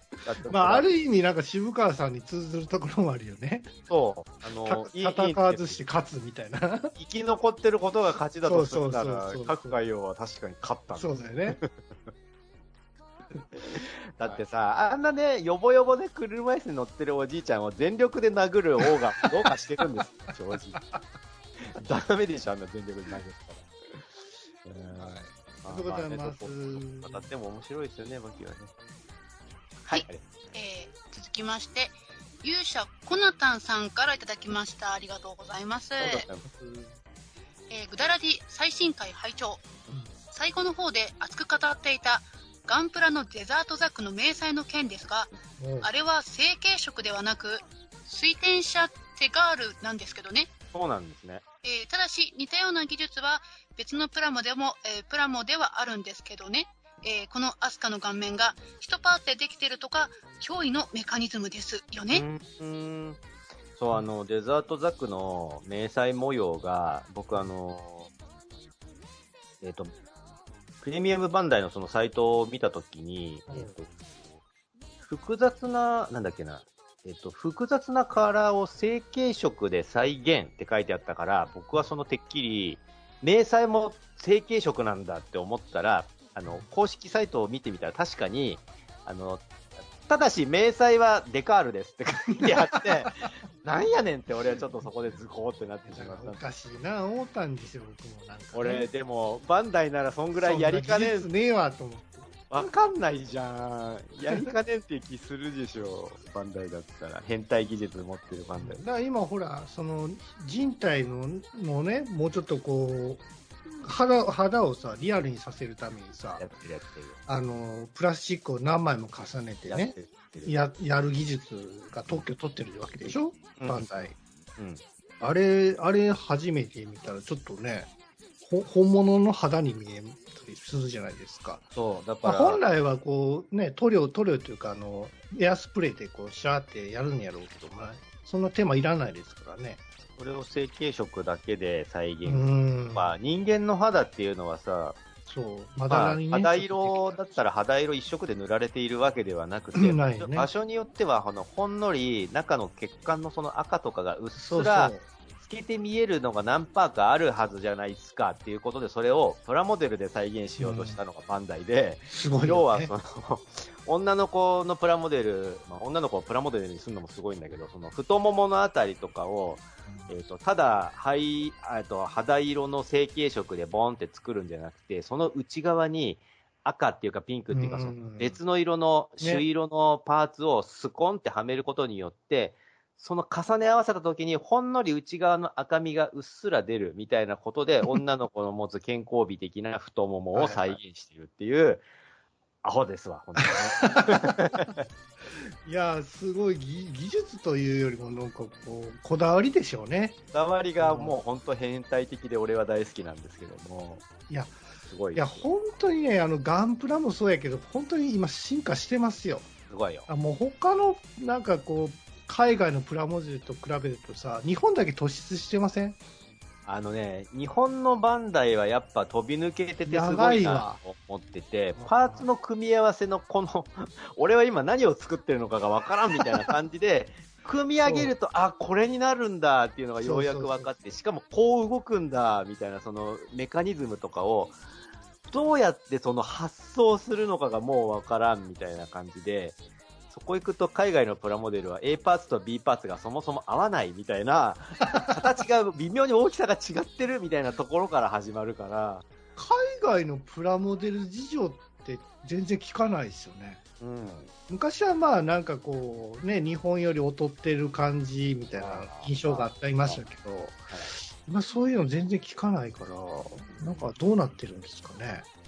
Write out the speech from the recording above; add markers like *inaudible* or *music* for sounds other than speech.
*laughs* まあ、ある意味、なんか渋川さんに通ずるところもあるよね。そう、あたの、戦わずして勝つみたいな。生き残ってることが勝ちだとするなら各海洋は確かに勝ったんだそうだよね。*laughs* だってさ、あんなね、ヨボヨボで車椅子に乗ってるおじいちゃんを全力で殴る王がどうかしてるんですよ、*laughs* 正直。ダメでしょ、あんな全力で殴ったら。はいまありがとうございますあねどこ語っても面白いですよね、バキはね。はいあれえー続きまして、勇者コナタンさんからいただきました。ありがとうございます。えー、グダラジ最新回拝聴最後の方で熱く語っていたガンプラのデザートザックの明細の件ですがもうあれは成型色ではなく水転写テガールなんですけどね、そうなんですね。えーただし似たような技術は別のプラモでも、えープラモではあるんですけどね、えーこのアスカの顔面が1パーツでできてるとか驚異のメカニズムですよね、うーん。そう、あの、デザートザクの迷彩模様が、僕あの、えっ、と、プレミアムバンダイのそのサイトを見たときに、うん。えっと複雑な、なんだっけな、えっと、複雑なカラーを成型色で再現って書いてあったから、僕はそのてっきり、明細も成型色なんだって思ったら、あの、公式サイトを見てみたら確かに、あの、ただし、明細はデカールですって書いてあって、*laughs* なんやねんって俺はちょっとそこでズコーってなってしまったお。かしいな、思ったんですよ、僕もなんかね、俺、でも、バンダイならそんぐらいやりかねんそんな技術ねえわと思って。わかんないじゃん。やりかねんって気するでしょ。バンダイだったら。変態技術持ってるバンダイだ。から今ほら、その人体ののね、もうちょっとこう、肌肌をさ、リアルにさせるためにさ。あの、プラスチックを何枚も重ねてねやって、る。やややる技術が特許取ってるわけでしょ、うんバンダイ。うん。あれ、あれ初めて見たらちょっとね、ほ本物の肌に見えたりするじゃないですか。そう、だまあ、から、本来はこう、ね、塗料、塗料というか、あの、エアスプレーでこう、シャーってやるんやろうけど、まあ、そんな手間いらないですからね。これを成型色だけで再う現。ん。まあ、人間の肌っていうのはさ、そう、まだまあ。肌色だったら肌色一色で塗られているわけではなくて、ね場所によっては、あの、ほんのり中の血管のその赤とかがうっすら。透けて見えるのが何パーかあるはずじゃないですかっていうことで、それをプラモデルで再現しようとしたのがバンダイで、すごいよ、ね。要はその、女の子のプラモデル、まあ、女の子をプラモデルにするのもすごいんだけど、その太もものあたりとかを、えっ、と、ただ、灰、えっと、肌色の成型色でボーンって作るんじゃなくて、その内側に赤っていうかピンクっていうか、うん。その別の色の、ね。朱色のパーツをスコンってはめることによって、その重ね合わせた時にほんのり内側の赤みがうっすら出るみたいなことで、女の子の持つ健康美的な太ももを再現しているっていう、アホですわ、本当にね。*laughs* いや、すごい技技術というよりも、なんかこう、こだわりでしょうね。こだわりがもう本当変態的で俺は大好きなんですけども、いや、すごい。いや、本当にね、あの、ガンプラもそうやけど、本当に今進化してますよ。すごいよ。あもう他の、なんかこう、海外のプラモデルと比べるとさ、日本だけ突出してません？あのね、日本のバンダイはやっぱ飛び抜けててすやごいなと思ってて、パーツの組み合わせのこの、*laughs* 俺は今何を作ってるのかがわからんみたいな感じで、*laughs* 組み上げると、あ、これになるんだっていうのがようやく分かって、しかもこう動くんだみたいなそのメカニズムとかを、どうやってその発想するのかがもうわからんみたいな感じで、そこ行くと海外のプラモデルは A パーツと B パーツがそもそも合わないみたいな、形が微妙に大きさが違ってるみたいなところから始まるから、海外のプラモデル事情って全然聞かないですよね。うん。昔はまあなんかこうね、日本より劣ってる感じみたいな印象があったりましたけど、今そういうの全然聞かないから、なんかどうなってるんですかね。